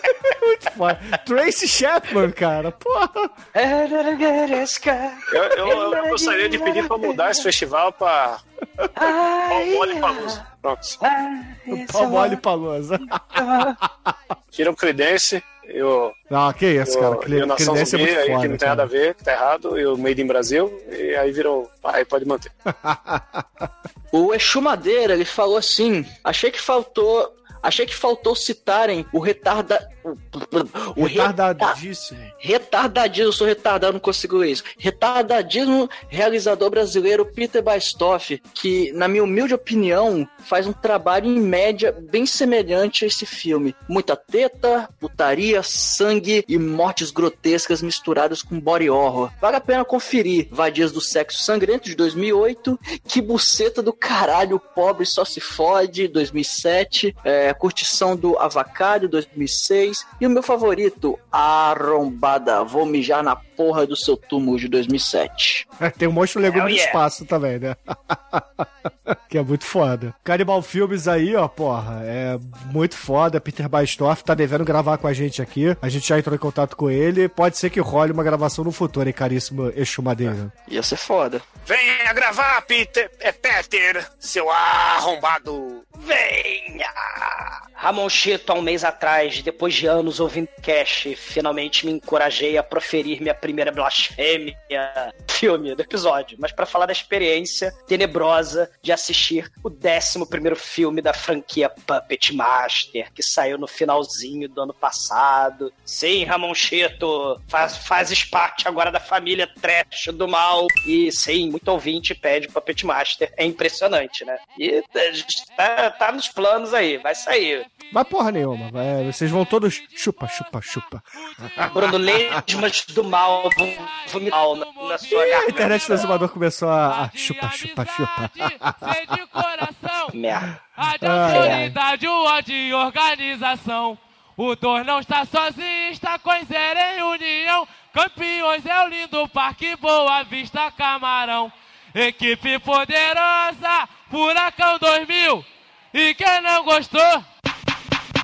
Muito foda. Tracy Chapman, cara. Porra. Eu, eu- eu gostaria de pedir pra mudar esse festival pra. Palmole Palusa. Pronto. Pau mole palosa. Tira o Credense e o, Não, que isso, cara. Cre- e o Nação é Zumbi muito aí, foda, que não tem cara. nada a ver, que tá errado, e o Made in Brasil, e aí virou. Aí pode manter. O Exu Madeira, ele falou assim: achei que faltou. Achei que faltou citarem o retarda. O, o reta- Retardadíssimo. Retardadismo, eu sou retardado, não consigo ler isso. Retardadismo realizador brasileiro Peter Bastoff, que, na minha humilde opinião, faz um trabalho em média bem semelhante a esse filme. Muita teta, putaria, sangue e mortes grotescas misturadas com body horror. Vale a pena conferir. Vadias do Sexo Sangrento de 2008, Que Buceta do Caralho, Pobre Só Se Fode, 2007, é, Curtição do Avacalho, 2006, e o meu favorito, Arrombada, Vou Mijar na Porra do Seu Túmulo, de 2007. É, Tem um monstro legume Hell do yeah. espaço também, né? que é muito foda. Canibal Filmes aí, ó, porra, é muito foda. Peter Bastoff tá devendo gravar com a gente aqui. A gente já entrou em contato com ele. Pode ser que role uma gravação no futuro, hein, caríssimo Exu Madeira. Ia ser foda. Venha gravar, Peter! É Peter, seu arrombado! Venha! Ramon Chito, há um mês atrás, depois de anos ouvindo Cash, finalmente me encorajei a proferir minha primeira blasfêmia filme do episódio, mas para falar da experiência tenebrosa de assistir o 11 primeiro filme da franquia Puppet Master, que saiu no finalzinho do ano passado. Sim, Ramon Chito, faz, fazes parte agora da família trash do mal. E sim, muito ouvinte pede Puppet Master. É impressionante, né? E tá, tá nos planos aí, vai sair. Mas porra nenhuma. vai- vocês vão todos chupa, chupa, chupa. Bruno Lesmas do mal vão vomitar na, na sua A garganta. internet do exumador começou a, a chupa, chupa, chupa. De coração. Merda. Ai, ai. Autoridade, o ódio e organização. O Dor não está sozinho, está com zero em união. Campeões é o lindo Parque Boa Vista Camarão. Equipe poderosa, Furacão 2000. E quem não gostou?